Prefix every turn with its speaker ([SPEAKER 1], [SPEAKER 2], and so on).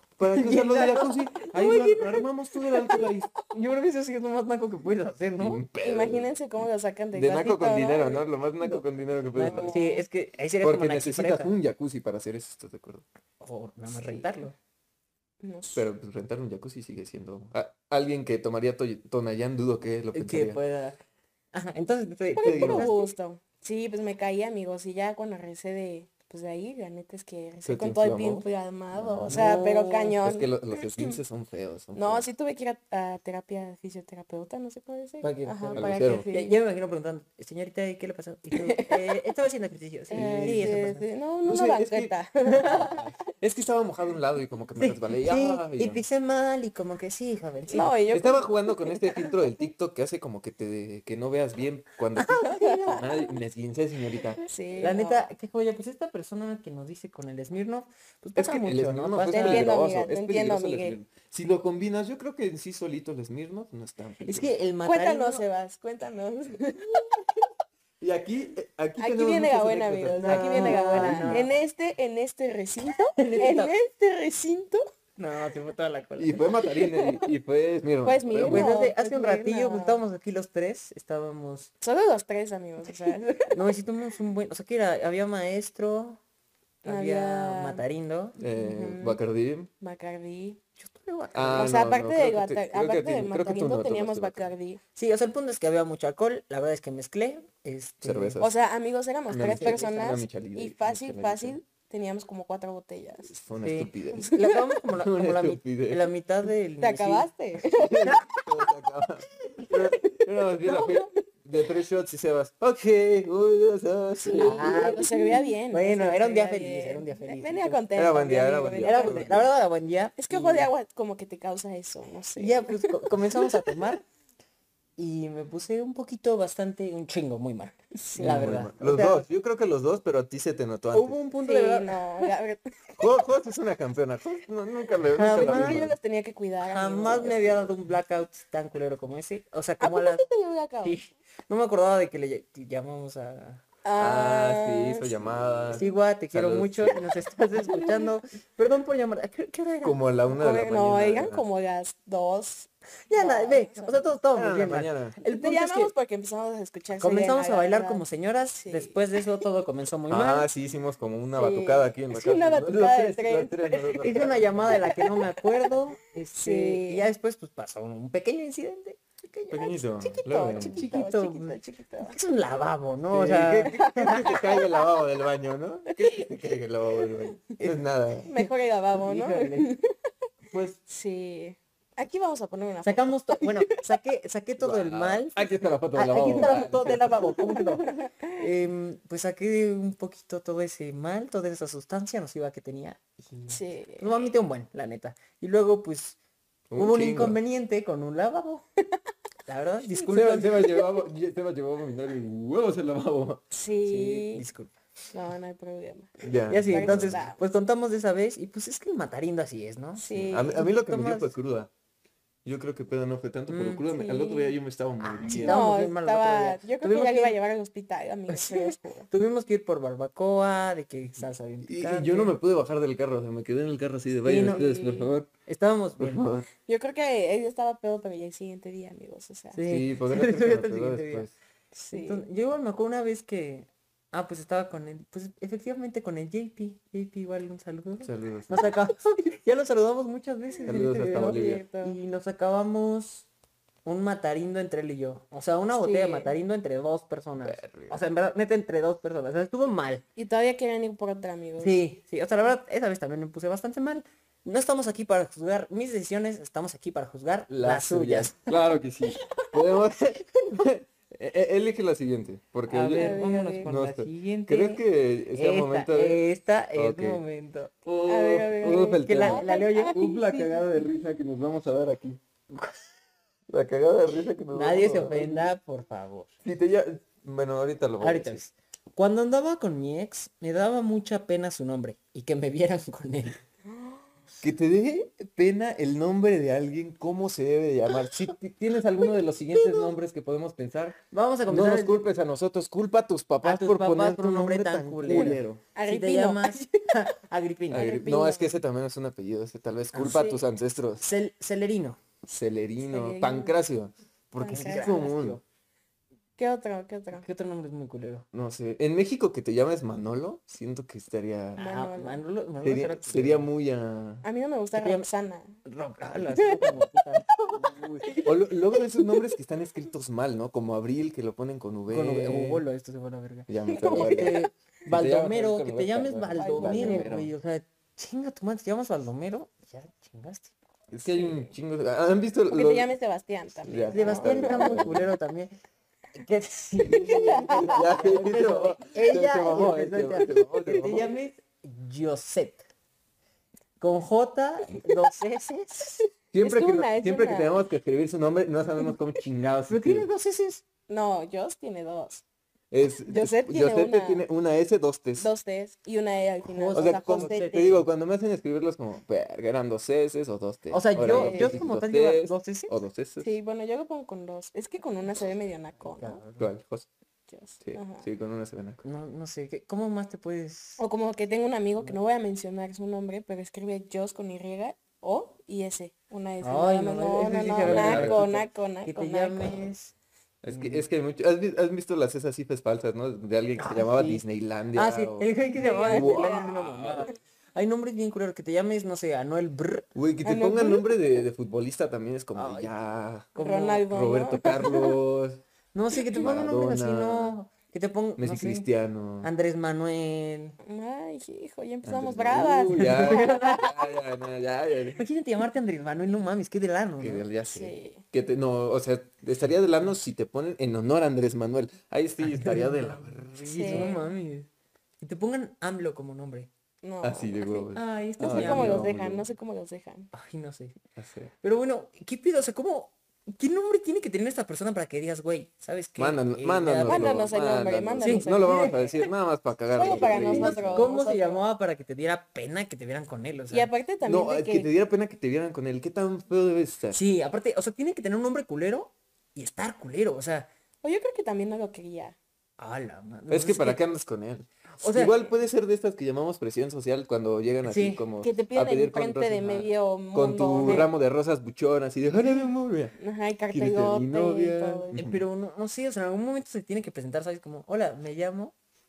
[SPEAKER 1] Para que usarlo de jacuzzi. Ahí lo armamos todo el alcohol ahí.
[SPEAKER 2] Yo creo que eso sí es lo más naco que puedes hacer, ¿no?
[SPEAKER 1] Un pedo.
[SPEAKER 3] imagínense cómo lo sacan de
[SPEAKER 1] De naco con
[SPEAKER 3] gatito,
[SPEAKER 1] dinero, ¿no? Lo más naco con dinero que puedes
[SPEAKER 3] Pues,
[SPEAKER 1] hacer.
[SPEAKER 2] Sí, es que ahí sería
[SPEAKER 1] Porque
[SPEAKER 2] como
[SPEAKER 1] necesitas
[SPEAKER 2] naquifreja.
[SPEAKER 1] un jacuzzi para hacer eso, ¿estás de acuerdo?
[SPEAKER 2] O nada más rentarlo.
[SPEAKER 3] No sé.
[SPEAKER 1] Pero pues, rentar un jacuzzi sigue siendo... a- alguien que tomaría to Tonayán, dudo que lo
[SPEAKER 2] Que pues,
[SPEAKER 1] pensaría.
[SPEAKER 2] pueda. Ajá, entonces te,
[SPEAKER 1] Por
[SPEAKER 2] te
[SPEAKER 1] el
[SPEAKER 3] Puro
[SPEAKER 2] guindaste.
[SPEAKER 3] gusto. Sí, pues me caí, amigos, y ya cuando regresé de, pues, pues de ahí la neta es que
[SPEAKER 1] ¿Se
[SPEAKER 3] estoy
[SPEAKER 1] te
[SPEAKER 3] con todo el pie
[SPEAKER 1] inflamó?
[SPEAKER 3] inflamado, o sea, pero
[SPEAKER 1] No,
[SPEAKER 3] cañón.
[SPEAKER 1] Es que lo- los esguinces son feos. son
[SPEAKER 3] No,
[SPEAKER 1] feos.
[SPEAKER 3] sí tuve que ir a, a terapia fisioterapeuta, no sé cómo decir.
[SPEAKER 2] Para que-
[SPEAKER 3] Ajá,
[SPEAKER 2] para
[SPEAKER 3] para
[SPEAKER 1] ligero.
[SPEAKER 3] que Eh, sí.
[SPEAKER 2] Ya, ya me imagino preguntando, señorita, ¿y ¿qué le pasó? Y tú, "Eh, estaba haciendo ejercicio. Sí,
[SPEAKER 3] Eh,
[SPEAKER 2] sí,
[SPEAKER 3] sí,
[SPEAKER 2] eso pasa.
[SPEAKER 3] sí, No, no,
[SPEAKER 1] No
[SPEAKER 3] una
[SPEAKER 1] sé, es que-
[SPEAKER 3] banqueta.
[SPEAKER 1] Es que estaba mojado un lado y como que me
[SPEAKER 2] Sí,
[SPEAKER 1] resbalé. y,
[SPEAKER 2] sí,
[SPEAKER 1] ah, y
[SPEAKER 2] y
[SPEAKER 1] ya.
[SPEAKER 2] pisé mal y como que sí, joven. sí.
[SPEAKER 3] No, y yo
[SPEAKER 1] Estaba jugando con este filtro del TikTok que hace como que te que no veas bien cuando pisas. Ay, me esguincé, señorita.
[SPEAKER 3] sí,
[SPEAKER 2] La
[SPEAKER 3] no.
[SPEAKER 2] neta, qué joya, pues esta persona que nos dice con el Smirnoff, pues
[SPEAKER 1] Es
[SPEAKER 2] pasa
[SPEAKER 1] que el
[SPEAKER 2] mucho, ¿no?
[SPEAKER 1] Smirnoff
[SPEAKER 2] Pasa-
[SPEAKER 1] es
[SPEAKER 3] Te entiendo,
[SPEAKER 1] peligroso.
[SPEAKER 3] amiga,
[SPEAKER 1] es
[SPEAKER 3] te entiendo,
[SPEAKER 1] peligroso el
[SPEAKER 3] Miguel.
[SPEAKER 1] Smirnoff. Si lo combinas, yo creo que en sí solito el Smirnoff no es tan
[SPEAKER 2] Es
[SPEAKER 1] peligroso.
[SPEAKER 2] que el matar
[SPEAKER 3] Cuéntanos, Sebas, cuéntanos.
[SPEAKER 1] Y aquí, eh, aquí,
[SPEAKER 3] Aquí
[SPEAKER 1] tenemos
[SPEAKER 3] viene
[SPEAKER 1] muchas
[SPEAKER 3] Gabuena,
[SPEAKER 1] anécdotas.
[SPEAKER 3] amigos. Aquí viene
[SPEAKER 2] No,
[SPEAKER 3] Gabuena.
[SPEAKER 2] no.
[SPEAKER 3] En este, en este recinto,
[SPEAKER 2] En
[SPEAKER 3] en
[SPEAKER 2] esta-
[SPEAKER 3] este recinto,
[SPEAKER 2] No, se fue toda la cola.
[SPEAKER 1] Y fue Matarine y, y fue Smirnoff.
[SPEAKER 3] Fue
[SPEAKER 1] Fue
[SPEAKER 3] Smirnoff.
[SPEAKER 2] Pues
[SPEAKER 1] bueno.
[SPEAKER 2] hace,
[SPEAKER 3] pues
[SPEAKER 2] hace un
[SPEAKER 3] mira.
[SPEAKER 2] ratillo, pues, estábamos aquí los tres, estábamos...
[SPEAKER 3] solo los tres amigos, o sea,
[SPEAKER 2] No, y sí tomamos un buen... O sea, que era- había maestro, había,
[SPEAKER 3] Había-
[SPEAKER 2] matarindo.
[SPEAKER 1] Eh,
[SPEAKER 3] Ujú.
[SPEAKER 1] Bacardí.
[SPEAKER 3] Bacardí.
[SPEAKER 2] Yo tomé Bacardi.
[SPEAKER 1] Ah,
[SPEAKER 3] o sea,
[SPEAKER 1] no, no,
[SPEAKER 3] aparte de
[SPEAKER 1] creo que te-
[SPEAKER 3] Bata-
[SPEAKER 1] creo que
[SPEAKER 3] aparte
[SPEAKER 1] a ti-
[SPEAKER 3] de
[SPEAKER 1] creo que tú
[SPEAKER 3] Matarindo
[SPEAKER 1] no
[SPEAKER 3] teníamos
[SPEAKER 1] tomaste Bacardi.
[SPEAKER 3] Bacardí.
[SPEAKER 2] Sí, o sea, el punto es que había mucho alcohol, la verdad es que mezclé. Este...
[SPEAKER 1] Cerveza.
[SPEAKER 3] O sea, amigos, éramos
[SPEAKER 1] Una
[SPEAKER 3] tres
[SPEAKER 1] Michelin, una
[SPEAKER 3] personas
[SPEAKER 1] Michelin,
[SPEAKER 3] y
[SPEAKER 1] una
[SPEAKER 3] fácil,
[SPEAKER 1] Michelin.
[SPEAKER 3] fácil, teníamos como cuatro botellas.
[SPEAKER 1] Fue una
[SPEAKER 2] Sí.
[SPEAKER 1] estupidez.
[SPEAKER 2] La acabamos como la,
[SPEAKER 1] Una
[SPEAKER 2] como la mi-
[SPEAKER 1] estupidez.
[SPEAKER 2] la mitad del...
[SPEAKER 3] ¿Te
[SPEAKER 2] sí.
[SPEAKER 3] acabaste?
[SPEAKER 1] Pero- pero más bien la fe- De tres shots y Sebas. Ok, uy, o sea, sí.
[SPEAKER 3] Ah, nos servía bien.
[SPEAKER 2] Bueno,
[SPEAKER 3] nos
[SPEAKER 2] era un día
[SPEAKER 3] servía
[SPEAKER 2] feliz, era un día feliz.
[SPEAKER 3] Venía contento.
[SPEAKER 1] Era buen
[SPEAKER 3] mi
[SPEAKER 1] día, era
[SPEAKER 3] amigo,
[SPEAKER 1] buen
[SPEAKER 3] venía
[SPEAKER 1] día.
[SPEAKER 2] Era, la
[SPEAKER 3] contento.
[SPEAKER 2] verdad era buen día.
[SPEAKER 3] Es que
[SPEAKER 2] y-
[SPEAKER 3] ojo de agua como que te causa eso, no sé.
[SPEAKER 2] Y ya pues co- comenzamos a tomar y me puse un poquito bastante, un chingo muy mal, la
[SPEAKER 1] Muy
[SPEAKER 2] verdad.
[SPEAKER 1] mal.
[SPEAKER 2] O
[SPEAKER 1] Los
[SPEAKER 2] sea,
[SPEAKER 1] dos, yo creo que los dos, pero a ti se te notó
[SPEAKER 2] Hubo
[SPEAKER 1] antes.
[SPEAKER 2] un punto
[SPEAKER 3] Sí,
[SPEAKER 2] de verdad,
[SPEAKER 3] no, la verdad-
[SPEAKER 1] Jo- Jos es una campeona. Jos no- nunca le nunca la
[SPEAKER 2] Jamás.
[SPEAKER 3] Bueno,
[SPEAKER 1] vi
[SPEAKER 3] yo
[SPEAKER 1] mal.
[SPEAKER 3] los tenía que cuidar.
[SPEAKER 2] jamás
[SPEAKER 3] amigos.
[SPEAKER 2] me había dado un blackout tan culero como ese. O sea,
[SPEAKER 3] ¿A
[SPEAKER 2] como a
[SPEAKER 3] poco
[SPEAKER 2] las...
[SPEAKER 3] sí te dio blackout?
[SPEAKER 2] sí, no me acordaba de que le ll- llamamos a...
[SPEAKER 1] Ah, sí, hizo
[SPEAKER 3] sí.
[SPEAKER 1] llamadas.
[SPEAKER 2] Sí, gua, te quiero
[SPEAKER 1] Ah, Saludos.
[SPEAKER 2] mucho y nos estás escuchando. Perdón por llamar. ¿A ¿Qué, qué hora era?
[SPEAKER 1] Como a la una de la
[SPEAKER 3] Oigan,
[SPEAKER 1] mañana.
[SPEAKER 3] No, eran
[SPEAKER 1] ajá.
[SPEAKER 3] como las dos.
[SPEAKER 2] Ya, la, ve, o sea, todos
[SPEAKER 1] Una
[SPEAKER 2] estábamos
[SPEAKER 1] de Ah, la
[SPEAKER 2] bien mal.
[SPEAKER 1] mañana.
[SPEAKER 2] El
[SPEAKER 3] Te
[SPEAKER 2] punto es
[SPEAKER 3] llamamos
[SPEAKER 2] que
[SPEAKER 3] porque empezamos a escuchar.
[SPEAKER 2] comenzamos a
[SPEAKER 3] Selena,
[SPEAKER 2] bailar
[SPEAKER 3] la
[SPEAKER 2] como
[SPEAKER 3] verdad.
[SPEAKER 2] señoras.
[SPEAKER 3] Sí.
[SPEAKER 2] Después de eso todo comenzó muy mal.
[SPEAKER 1] Ah, sí, hicimos como una
[SPEAKER 3] Sí.
[SPEAKER 1] batucada aquí en la
[SPEAKER 3] Sí, una
[SPEAKER 1] casa, ¿no? Los
[SPEAKER 3] batucada de
[SPEAKER 1] tres, los tres, los dos,
[SPEAKER 2] Hice una llamada de la que no me acuerdo. Este,
[SPEAKER 3] Sí.
[SPEAKER 2] Y ya después pues pasó un, un pequeño incidente. Pequeño,
[SPEAKER 1] Pequeñito.
[SPEAKER 3] Chiquito,
[SPEAKER 1] luego.
[SPEAKER 3] chiquito,
[SPEAKER 2] Chiquito.
[SPEAKER 3] chiquito, chiquito.
[SPEAKER 2] Es un lavabo, ¿no?
[SPEAKER 1] Sí,
[SPEAKER 2] o sea,
[SPEAKER 1] ¿qué- qué- qué es que te caiga el lavabo del baño, ¿no? ¿Qué es que te caiga el lavabo del baño? No es nada.
[SPEAKER 3] Mejor el lavabo, ¿no?
[SPEAKER 2] híjole. Pues
[SPEAKER 3] Sí. Aquí vamos a poner una foto.
[SPEAKER 2] sacamos todo, bueno, saqué, saqué todo el
[SPEAKER 1] Wow.
[SPEAKER 2] mal.
[SPEAKER 1] Aquí está la foto
[SPEAKER 2] Ah,
[SPEAKER 1] del lavabo.
[SPEAKER 2] Aquí está la foto del lavabo, ¿cómo que no? Em, pues saqué un poquito todo ese mal, toda esa sustancia nociva que tenía. Y
[SPEAKER 3] Sí.
[SPEAKER 2] Lo vomité un buen, la neta. Y luego pues
[SPEAKER 1] Un
[SPEAKER 2] hubo un
[SPEAKER 1] chingo.
[SPEAKER 2] inconveniente con un lavabo. La verdad,
[SPEAKER 1] Seba,
[SPEAKER 2] disculpen.
[SPEAKER 1] Seba llevaba, Seba llevaba mi novio y huevos el lavabo.
[SPEAKER 2] Sí,
[SPEAKER 3] Sí.
[SPEAKER 2] disculpen.
[SPEAKER 3] No, no hay problema.
[SPEAKER 1] Ya.
[SPEAKER 2] Y así,
[SPEAKER 3] Para
[SPEAKER 2] entonces,
[SPEAKER 3] empezar.
[SPEAKER 2] pues contamos de esa vez y pues es que el matarindo así es, ¿no?
[SPEAKER 3] Sí.
[SPEAKER 1] A mí, a mí lo que me dio
[SPEAKER 2] Tomás.
[SPEAKER 1] fue cruda. Yo creo que pedo no fue tanto, pero
[SPEAKER 2] Mm, Ah,
[SPEAKER 1] cruda me- al
[SPEAKER 3] sí.
[SPEAKER 1] otro día yo me estaba
[SPEAKER 2] sí,
[SPEAKER 1] muriendo.
[SPEAKER 3] No,
[SPEAKER 2] estábamos bien mal el otro
[SPEAKER 3] estaba.
[SPEAKER 2] día.
[SPEAKER 3] Yo creo
[SPEAKER 2] Tuvimos
[SPEAKER 3] que ya le
[SPEAKER 2] que-
[SPEAKER 3] iba a llevar al hospital, amigo.
[SPEAKER 2] Sí.
[SPEAKER 3] te lo juro.
[SPEAKER 2] Tuvimos que ir por barbacoa, de que salsa bien
[SPEAKER 1] Y- Y,
[SPEAKER 2] picante.
[SPEAKER 1] yo no me pude bajar del carro, o sea, me quedé en el carro así de vayan
[SPEAKER 2] no.
[SPEAKER 1] ustedes, por favor,
[SPEAKER 2] Estábamos
[SPEAKER 1] por
[SPEAKER 2] bien.
[SPEAKER 1] favor.
[SPEAKER 3] Yo creo que ella estaba pedo, pero ya el siguiente día, amigos. O sea, sí.
[SPEAKER 1] Sí, pues,
[SPEAKER 2] Sí,
[SPEAKER 1] podría
[SPEAKER 2] sí,
[SPEAKER 1] ser que
[SPEAKER 2] hasta
[SPEAKER 1] me
[SPEAKER 2] el
[SPEAKER 1] pegó
[SPEAKER 2] siguiente día.
[SPEAKER 1] después.
[SPEAKER 2] Entonces, yo igual me acuerdo una vez que... Ah, pues estaba con él, pues efectivamente con el JP. JP igual un saludo.
[SPEAKER 1] Saludos.
[SPEAKER 2] Nos acabamos, ya lo saludamos muchas veces. en
[SPEAKER 1] Saludos
[SPEAKER 2] este
[SPEAKER 1] hasta
[SPEAKER 2] video.
[SPEAKER 1] Bolivia.
[SPEAKER 2] Y nos acabamos un matarindo entre él y yo. O sea, una botella de
[SPEAKER 3] Sí.
[SPEAKER 2] matarindo entre dos personas. O sea, en verdad, neta, entre dos personas. O sea, estuvo mal.
[SPEAKER 3] Y todavía quieren ir por otra, amigos.
[SPEAKER 2] Sí, sí. O sea, la verdad, esa vez también me puse bastante mal. No estamos aquí para juzgar mis decisiones, estamos aquí para juzgar las, suyas.
[SPEAKER 1] Claro que sí. Podemos... E- e- Elige la siguiente, porque
[SPEAKER 2] A
[SPEAKER 1] yo-
[SPEAKER 2] ver,
[SPEAKER 3] ver,
[SPEAKER 2] vámonos
[SPEAKER 3] a
[SPEAKER 2] con
[SPEAKER 1] ver.
[SPEAKER 2] la
[SPEAKER 1] No,
[SPEAKER 2] siguiente.
[SPEAKER 1] creo que es
[SPEAKER 2] esta, eh,
[SPEAKER 1] el momento de...
[SPEAKER 2] esta es
[SPEAKER 1] Ok.
[SPEAKER 2] el momento.
[SPEAKER 1] Uf,
[SPEAKER 3] A ver, a ver, a ver.
[SPEAKER 1] uf, el
[SPEAKER 2] Que la,
[SPEAKER 1] tema.
[SPEAKER 2] la leo yo.
[SPEAKER 1] Uf, la cagada de risa que nos vamos a dar aquí. La cagada de risa que nos
[SPEAKER 2] Nadie
[SPEAKER 1] vamos
[SPEAKER 2] se
[SPEAKER 1] a dar.
[SPEAKER 2] ofenda, por favor.
[SPEAKER 1] Si te ya- Bueno, ahorita lo voy
[SPEAKER 2] Ahorita
[SPEAKER 1] a decir.
[SPEAKER 2] ves. Cuando andaba con mi ex, me daba mucha pena su nombre y que me vieran con él.
[SPEAKER 1] Que te dé pena el nombre de alguien, cómo se debe de llamar. Si ti- tienes alguno de los siguientes nombres que podemos pensar,
[SPEAKER 2] Vamos a
[SPEAKER 1] no
[SPEAKER 2] comenzar.
[SPEAKER 1] nos
[SPEAKER 2] el-
[SPEAKER 1] culpes a nosotros, culpa a tus papás
[SPEAKER 2] A tus
[SPEAKER 1] por
[SPEAKER 2] papás
[SPEAKER 1] poner
[SPEAKER 2] por
[SPEAKER 1] tu
[SPEAKER 2] un
[SPEAKER 1] nombre tan culero.
[SPEAKER 2] Si te
[SPEAKER 3] Agripino.
[SPEAKER 2] llamas Agripino.
[SPEAKER 1] Agri-
[SPEAKER 3] Agripino.
[SPEAKER 1] No, es que ese también es un apellido, ese tal vez culpa
[SPEAKER 3] sí.
[SPEAKER 1] a tus ancestros.
[SPEAKER 2] Cel- Celerino.
[SPEAKER 1] Celerino,
[SPEAKER 3] Celerino.
[SPEAKER 1] Pancracio, porque sí es
[SPEAKER 3] Pancracio.
[SPEAKER 1] común.
[SPEAKER 3] ¿Qué otro? ¿Qué otro?
[SPEAKER 2] ¿Qué otro nombre es muy culero?
[SPEAKER 1] No sé, en México que te llames Manolo, siento que estaría...
[SPEAKER 2] Ah,
[SPEAKER 3] Manolo.
[SPEAKER 2] Manolo, Manolo será
[SPEAKER 1] Sería,
[SPEAKER 2] culero.
[SPEAKER 1] sería muy a...
[SPEAKER 3] A mí no me gusta
[SPEAKER 2] ¿Qué te llamas?
[SPEAKER 3] Roxana.
[SPEAKER 2] Rocala, ah, así como puta. Uy,
[SPEAKER 1] O lo- luego esos nombres que están escritos mal, ¿no? Como Abril, que lo ponen con V.
[SPEAKER 2] Con Ube- Ubolo, esto se fue a la verga.
[SPEAKER 1] Ya me acabo de-
[SPEAKER 2] Este, Baldomero,
[SPEAKER 4] Francisco
[SPEAKER 2] que te
[SPEAKER 4] Novoa
[SPEAKER 2] llames
[SPEAKER 4] Carvajal.
[SPEAKER 2] Baldomero,
[SPEAKER 1] Baldomero.
[SPEAKER 2] güey. O sea, chinga tu madre, te llamas Baldomero, ya chingaste.
[SPEAKER 1] Es que hay un chingo de... ¿Han visto
[SPEAKER 3] O que
[SPEAKER 1] los-
[SPEAKER 3] te llames Sebastián también.
[SPEAKER 1] Ya,
[SPEAKER 2] Sebastián
[SPEAKER 1] está
[SPEAKER 2] está
[SPEAKER 1] bien.
[SPEAKER 2] muy culero también. Que sí,
[SPEAKER 1] Ya, te- te-
[SPEAKER 2] Pero
[SPEAKER 1] te-
[SPEAKER 2] ella
[SPEAKER 1] te mamó, eh,
[SPEAKER 2] empezó
[SPEAKER 1] te-
[SPEAKER 2] ya.
[SPEAKER 1] te mamó, te
[SPEAKER 2] que te
[SPEAKER 1] mamó.
[SPEAKER 2] llames Josette. Con J, dos S.
[SPEAKER 1] Siempre,
[SPEAKER 3] Es
[SPEAKER 1] que,
[SPEAKER 3] una,
[SPEAKER 1] no-
[SPEAKER 3] es
[SPEAKER 1] siempre que
[SPEAKER 3] una.
[SPEAKER 1] tenemos que escribir su nombre, no sabemos cómo chingados
[SPEAKER 2] ¿Pero tiene
[SPEAKER 1] escribir.
[SPEAKER 2] dos S?
[SPEAKER 3] No, Joss tiene dos.
[SPEAKER 1] Es,
[SPEAKER 3] Josette tiene
[SPEAKER 1] Josette
[SPEAKER 3] una-
[SPEAKER 1] tiene una S, dos T's.
[SPEAKER 3] Dos T's y una E al final.
[SPEAKER 2] Jos-
[SPEAKER 1] O sea, como-
[SPEAKER 3] Josete.
[SPEAKER 1] te digo, cuando me hacen escribirlos como, verga, eran dos S o dos T.
[SPEAKER 2] O sea, yo, yo como tal llevo dos S.
[SPEAKER 1] O dos S.
[SPEAKER 3] Sí, bueno, yo lo pongo con dos. Es que con una se ve medio naco, ¿no?
[SPEAKER 1] Claro, Jos-
[SPEAKER 3] Joss.
[SPEAKER 1] Sí,
[SPEAKER 3] Ajá.
[SPEAKER 1] sí, con una se ven acá.
[SPEAKER 2] No, no sé, ¿qué- ¿cómo más te puedes...?
[SPEAKER 3] O como que tengo un amigo que no voy a mencionar su nombre, pero escribe Joss con Y, O y S. Una S.
[SPEAKER 2] Ay,
[SPEAKER 3] nada más.
[SPEAKER 2] no,
[SPEAKER 3] no,
[SPEAKER 2] ese
[SPEAKER 3] no,
[SPEAKER 2] sí
[SPEAKER 3] no,
[SPEAKER 2] se ve
[SPEAKER 3] naco,
[SPEAKER 1] raro.
[SPEAKER 3] naco,
[SPEAKER 2] Que
[SPEAKER 3] naco,
[SPEAKER 2] te
[SPEAKER 3] naco.
[SPEAKER 2] llames...
[SPEAKER 1] Es que, es que hay mucho. ¿Has, vi- has visto las esas cifras falsas, ¿no? De alguien que se
[SPEAKER 2] Ah,
[SPEAKER 1] llamaba
[SPEAKER 2] sí.
[SPEAKER 1] Disneylandia.
[SPEAKER 2] Ah, sí,
[SPEAKER 1] o-
[SPEAKER 2] el güey que se llamaba
[SPEAKER 3] Wow.
[SPEAKER 2] Disneylandia es una mamada. Hay nombres bien culeros, que te llames, no sé, Anuel Brr.
[SPEAKER 1] Güey, que te
[SPEAKER 3] Ah, no,
[SPEAKER 1] pongan
[SPEAKER 3] ¿no?
[SPEAKER 1] nombre de, de futbolista también es como
[SPEAKER 2] Ay.
[SPEAKER 1] ya.
[SPEAKER 2] como
[SPEAKER 3] Ronaldo,
[SPEAKER 1] Roberto
[SPEAKER 3] ¿no?
[SPEAKER 1] Carlos,
[SPEAKER 2] No sé, que te pongan nombres así,
[SPEAKER 1] Maradona,
[SPEAKER 2] no. Que te pongan,
[SPEAKER 1] Messi
[SPEAKER 2] no sé,
[SPEAKER 1] Cristiano.
[SPEAKER 2] Andrés Manuel.
[SPEAKER 3] Ay, hijo, ya empezamos
[SPEAKER 1] Andrés-
[SPEAKER 3] bravas.
[SPEAKER 1] Uh, ya, ya, ya, ya, ya, ya, ya.
[SPEAKER 2] Imagínate llamarte Andrés Manuel, no mames, qué de lano,
[SPEAKER 1] Que
[SPEAKER 2] ¿no?
[SPEAKER 1] del- ya sé.
[SPEAKER 3] Sí.
[SPEAKER 1] Que te, no, o sea, estaría de lano si te ponen en honor a Andrés Manuel. Ahí sí estaría de la
[SPEAKER 2] Sí,
[SPEAKER 3] Sí.
[SPEAKER 2] no mames. Que te pongan AMLO como nombre.
[SPEAKER 3] No.
[SPEAKER 1] Así de huevos.
[SPEAKER 2] Ay,
[SPEAKER 3] No
[SPEAKER 2] estás
[SPEAKER 3] sé
[SPEAKER 1] Pues, Ay,
[SPEAKER 3] cómo
[SPEAKER 1] no,
[SPEAKER 3] los dejan,
[SPEAKER 1] boludo.
[SPEAKER 3] no sé cómo los dejan.
[SPEAKER 2] Ay, no sé.
[SPEAKER 1] Ya sé.
[SPEAKER 2] Pero bueno, ¿qué pido? O sea, ¿cómo? ¿Qué nombre tiene que tener esta persona para que digas, güey, ¿sabes qué?
[SPEAKER 1] Mándanos,
[SPEAKER 2] Eh,
[SPEAKER 1] mándanos,
[SPEAKER 3] Mándanos el nombre, mándanos
[SPEAKER 1] Sí,
[SPEAKER 3] el
[SPEAKER 1] no lo
[SPEAKER 3] nombre.
[SPEAKER 1] vamos a decir, nada más para cagar.
[SPEAKER 3] Solo para
[SPEAKER 2] dinos
[SPEAKER 3] nosotros.
[SPEAKER 2] ¿Cómo se
[SPEAKER 3] nosotros.
[SPEAKER 2] llamaba para que te diera pena que te vieran con él? O sea,
[SPEAKER 3] Y aparte también
[SPEAKER 1] No,
[SPEAKER 3] de
[SPEAKER 1] es
[SPEAKER 3] que,
[SPEAKER 1] que... te diera pena que te vieran con él. ¿Qué tan feo debe estar?
[SPEAKER 2] Sí, aparte, o sea, tiene que tener un nombre culero y estar culero, o sea,
[SPEAKER 3] o yo creo que también no lo quería.
[SPEAKER 2] a la madre,
[SPEAKER 1] Es que para qué andas con él.
[SPEAKER 2] O sea-
[SPEAKER 1] Igual puede ser de estas que llamamos presión social cuando llegan así
[SPEAKER 2] Sí,
[SPEAKER 1] como
[SPEAKER 3] Que te
[SPEAKER 1] a
[SPEAKER 3] piden
[SPEAKER 1] pedir con
[SPEAKER 3] enfrente de
[SPEAKER 1] rosas, ajá,
[SPEAKER 3] medio
[SPEAKER 1] con
[SPEAKER 3] mundo.
[SPEAKER 1] tu ramo de rosas buchonas y de "Ay, mi amor, mira".
[SPEAKER 3] Ajá, y
[SPEAKER 1] ¿Quieres ser mi
[SPEAKER 3] cartelote y
[SPEAKER 1] novia?
[SPEAKER 3] todo.
[SPEAKER 2] Eh, Pero no, no sé, o sea, en algún momento se tiene que presentar, ¿sabes? Como, hola, me llamo.